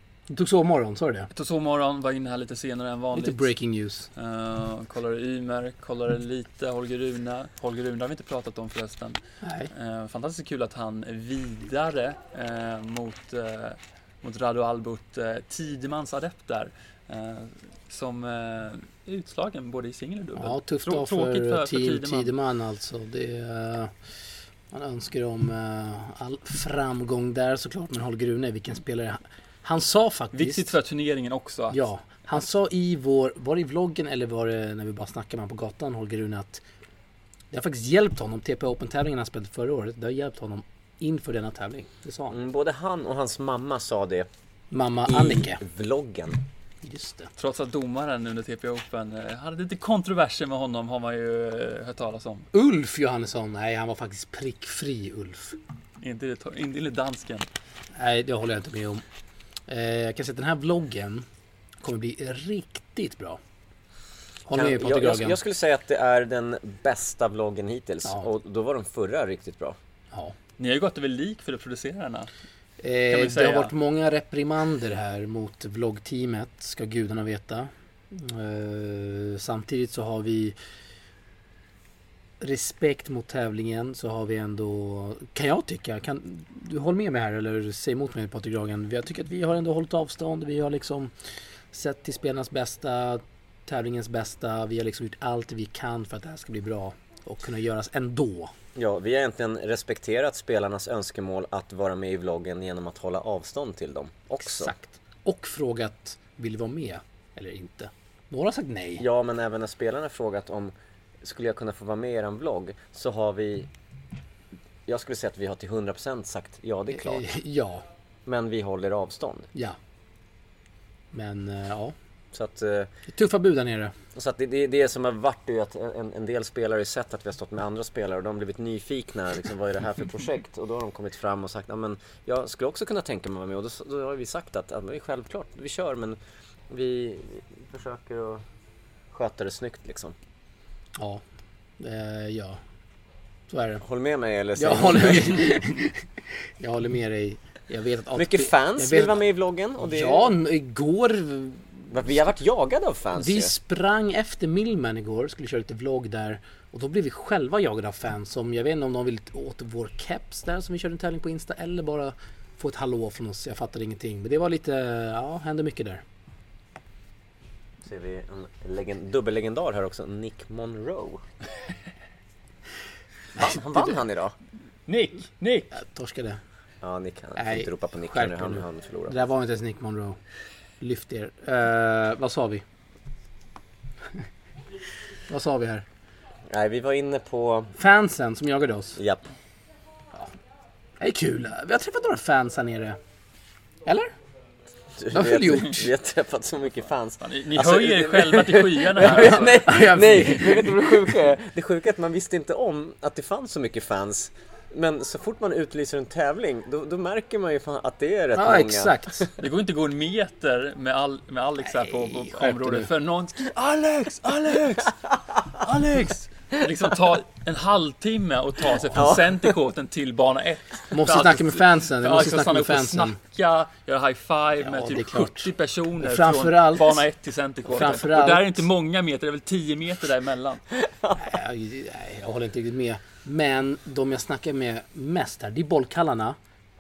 Du tog sovmorgon, sa du det? Jag tog sovmorgon, var inne här lite senare än vanligt. Lite breaking news. Eh, kollade Ymer, kollade lite Holger Rune. Holger Rune har vi inte pratat om förresten. Nej. Eh, fantastiskt kul att han är vidare eh, mot, eh, mot Radu Albert eh, Tidemans adept där. Eh, som eh, är utslagen både i singel och dubbel. Ja, tufft Trå- dag för, tråkigt för- för team Tideman. Tideman. alltså. Det, eh, man önskar om eh, all framgång där såklart. Men Holger Rune, vilken spelare. han- Han sa faktiskt... Viktigt för turneringen också. Att, Ja, han sa i vår, var det i vloggen eller var det när vi bara snackade med honom på gatan, Holger Rune, att det har faktiskt hjälpt honom, TP Open-tävlingen han spelade förra året, det har hjälpt honom inför denna tävling. Det sa han. Mm, Både han och hans mamma sa det Mamma i Annike. vloggen. Mm. Just det. Trots att domaren under TP Open eh, hade lite kontroverser med honom har man ju eh, hört talas om. Ulf Johannesson, nej han var faktiskt prickfri Ulf. Inte enligt- inte enligt dansken. Nej, det håller jag inte med om. Eh, jag kan säga att den här vloggen kommer bli riktigt bra. Håll med jag, jag, Patrik jag skulle säga att det är den bästa vloggen hittills. Ja. Och då var den förra riktigt bra. Ja. Ni har ju gått över lik för producerarna. vi Eh, det säga. har varit många reprimander här mot vloggteamet, ska gudarna veta. Eh, samtidigt så har vi respekt mot tävlingen så har vi ändå, kan jag tycka, kan, du håller med mig här eller säg emot mig Patrik Dragan. Jag tycker att vi har ändå hållit avstånd, vi har liksom sett till spelarnas bästa, tävlingens bästa, vi har liksom gjort allt vi kan för att det här ska bli bra och kunna göras ändå. Ja, vi har egentligen respekterat spelarnas önskemål att vara med i vloggen genom att hålla avstånd till dem också. Exakt. Och frågat, vill du vara med eller inte? Några har sagt nej. Ja, men även när spelarna frågat om skulle jag kunna få vara med i en vlogg så har vi jag skulle säga att vi har till 100% sagt ja, det är klart. Eh, Ja, Men vi håller avstånd. ja. Men eh, ja, Så att, eh, Det är tuffa bud där nere. så att det, det, det som har varit är ju att en, en del spelare har ju sett att vi har stått med andra spelare och de har blivit nyfikna. Liksom, vad är det här för projekt? Och då har de kommit fram och sagt, "Ja, men jag skulle också kunna tänka mig att vara med. Och då, s- då har vi sagt att ja, men det är självklart, vi kör men vi, vi försöker att sköta det snyggt liksom. Ja, eh, ja. Så är det. Håll med mig eller? Jag säger- håller med, jag håller med dig. Jag vet att ATP Mycket jag fans vet vill vara med i vloggen och det... Ja, n- igår. Va, Vi har varit jagade av fans Vi ju. sprang efter Millman igår, skulle köra lite vlogg där. Och då blev vi själva jagade av fans som, jag vet inte om de ville åt vår keps där som vi körde en tävling på Insta eller bara få ett hallå från oss. Jag fattade ingenting. Men det var lite, ja, hände mycket där. Ser vi en legend, dubbellegendar här också, Nick Monroe. Vann, han vann han idag? Nick! Nick! Jag torskade. Ja, Nick, han får Nej, inte ropa på Nick här skärp nu, er han, nu. han Det förlorar. där var inte ens Nick Monroe. Lyft er. Eh, vad sa vi? vad sa vi här? Nej, vi var inne på... Fansen som jagade oss. Japp. Det är kul. Vi har träffat några fans här nere. Eller? Du har väl vet, gjort. Vi har träffat så mycket fans. Ni, ni Alltså, höjer er det- själva till skyarna här. Alltså. Nej, Jag- nej, men vet du vad det sjuka är? Det sjuka är att man visste inte om att det fanns så mycket fans. Men så fort man utlyser en tävling, då, då märker man ju fan att det är rätt Ja, många. exakt. Det går inte att gå en meter med, all, med Alex här på, Nej, på skärp dig området. nu. För någon Alex! Alex! Alex! Liksom ta en halvtimme och ta sig från centercourten till bana 1. Måste snacka med fansen. Vi Ja, måste snacka liksom stanna med upp och fansen. snacka, göra high five Ja, med det är typ klart. 70 personer Och framförallt- från bana 1 till centercourten. Och framförallt- där är det inte många meter, det är väl 10 meter däremellan. Nej, Äh, nej, jag håller inte riktigt med. Men de jag snackar med mest här, det är bollkallarna.